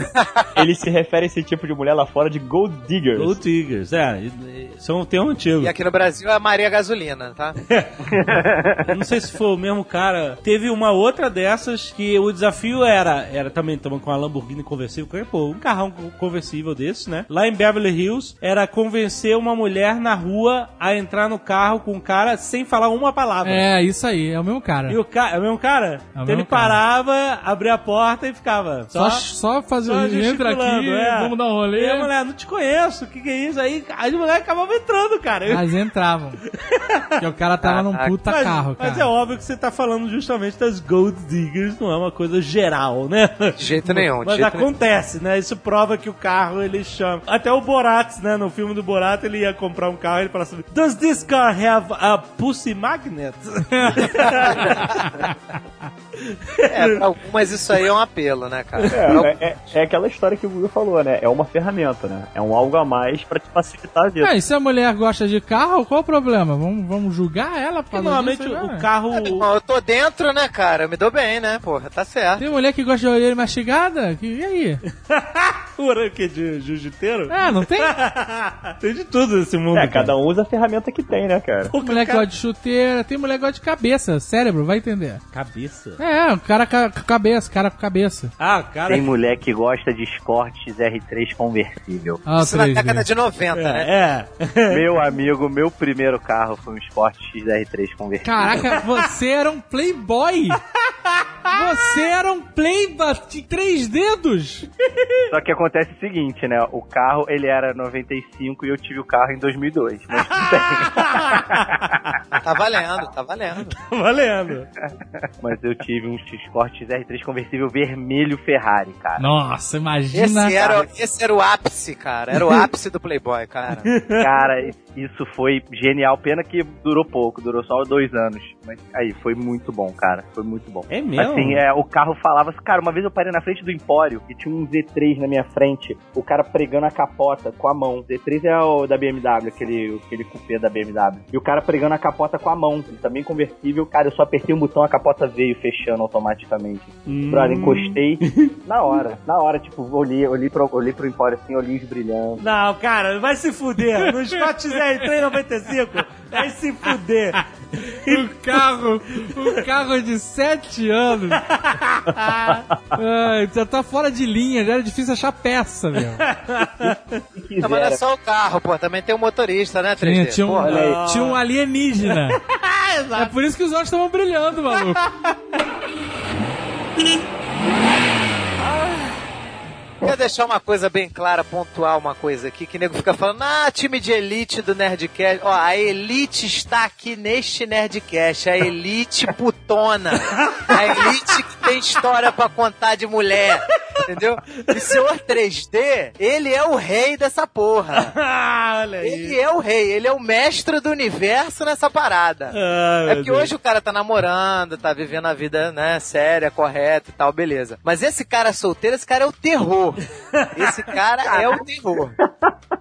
Eles se referem a esse tipo de mulher lá fora de Gold Diggers. Ou Tigers, é. e- e- São, tem um antigo. E aqui no Brasil é a Maria Gasolina, tá? Eu não sei se foi o mesmo cara. Teve uma outra dessas que o desafio era, era também tamo com uma Lamborghini conversível, qualquer- pô, um carrão co- conversível desse, né? Lá em Beverly Hills era convencer uma mulher na rua a entrar no carro com um cara sem falar uma palavra. é, isso aí, é o mesmo cara. E o cara, é o mesmo cara? É o então mesmo ele cara. parava, abria a porta e ficava. Só, só fazer só o entra aqui, gesticulando, é. vamos dar um rolê. E a mulher, não te conheço, o que, que é isso? Aí a mulher acabava entrando, cara. Mas entravam. Porque o cara tava num Caraca. puta mas, tá carro, cara. mas é óbvio que você tá falando justamente das gold diggers, não é uma coisa geral, né? De jeito nenhum, de Mas jeito nenhum. acontece, né? Isso prova que o carro ele chama. Até o Borat, né? No filme do Borat, ele ia comprar um carro e ele falava assim: Does this car have a pussy magnet? É, pra algumas isso aí é um apelo, né, cara? Pra É, é- é aquela história que o Will falou, né? É uma ferramenta, né? É um algo a mais pra te facilitar a vida. É, Ah, e se a mulher gosta de carro, qual o problema? Vamos, vamos julgar ela? por Porque causa normalmente disso agora? o carro. Bom, eu tô dentro, né, cara? Eu me dou bem, né, porra? Tá certo. Tem mulher que gosta de orelha mastigada? Que, e aí? O Oran que é de jiu-jiteiro? Ah, não tem? Tem de tudo nesse mundo. É, cada um usa a ferramenta que tem, né, cara? um. Tem mulher que gosta de chuteira, tem mulher que gosta de cabeça, cérebro, vai entender. Cabeça. É, o cara ca- com cabeça, cara com cabeça. Ah, cara. Tem mulher que gosta de escortes R3 conversível. Ah, Isso na 3D. década de 90, né? É, é. meu amigo, meu primeiro carro foi um Sport XR3 conversível. Caraca, você era um playboy! Você era um playboy de três dedos! Só que acontece o seguinte, né? O carro, ele era 95 e eu tive o carro em 2002. Mas Tá valendo, tá valendo. valendo. Mas eu tive um X-Sport XR3 conversível vermelho Ferrari, cara. Nossa, imagina. Esse é- era, esse era o ápice, cara. Era o ápice do Playboy, cara. Cara, isso foi genial. Pena que durou pouco, durou só dois anos. Mas aí, foi muito bom, cara. Foi muito bom. É mesmo? Assim, é, o carro falava assim, cara, uma vez eu parei na frente do Empório e tinha um Z3 na minha frente, o cara pregando a capota com a mão. Z3 é o da BMW, aquele, aquele cupê da BMW. E o cara pregando a capota com a mão, ele também conversível. Cara, eu só apertei um botão, a capota veio fechando automaticamente. Hum. Brother, encostei na hora, na hora, tipo, olhei, olhei, pro, olhei pro Empório assim, olhinhos brilhando. Não, cara, vai se fuder. No Spot 0395, vai se fuder. Um carro, um carro de sete anos. Ai, já tá fora de linha, já era difícil achar peça, meu. Não, mas não é só o carro, pô. Também tem o motorista, né, 3D? Tinha, tinha, Porra, olha aí. um, tinha um alienígena. é por isso que os olhos estavam brilhando, maluco. Quero deixar uma coisa bem clara, pontuar uma coisa aqui, que o nego fica falando, ah, time de elite do Nerdcast. Ó, a elite está aqui neste Nerdcast, a elite putona. A elite que tem história pra contar de mulher. Entendeu? E senhor 3D, ele é o rei dessa porra. Ah, olha aí. Ele é o rei, ele é o mestre do universo nessa parada. Ah, É meu porque Deus. hoje o cara tá namorando, tá vivendo a vida, né, séria, correta e tal, beleza. Mas esse cara solteiro, esse cara é o terror. Esse cara é o terror.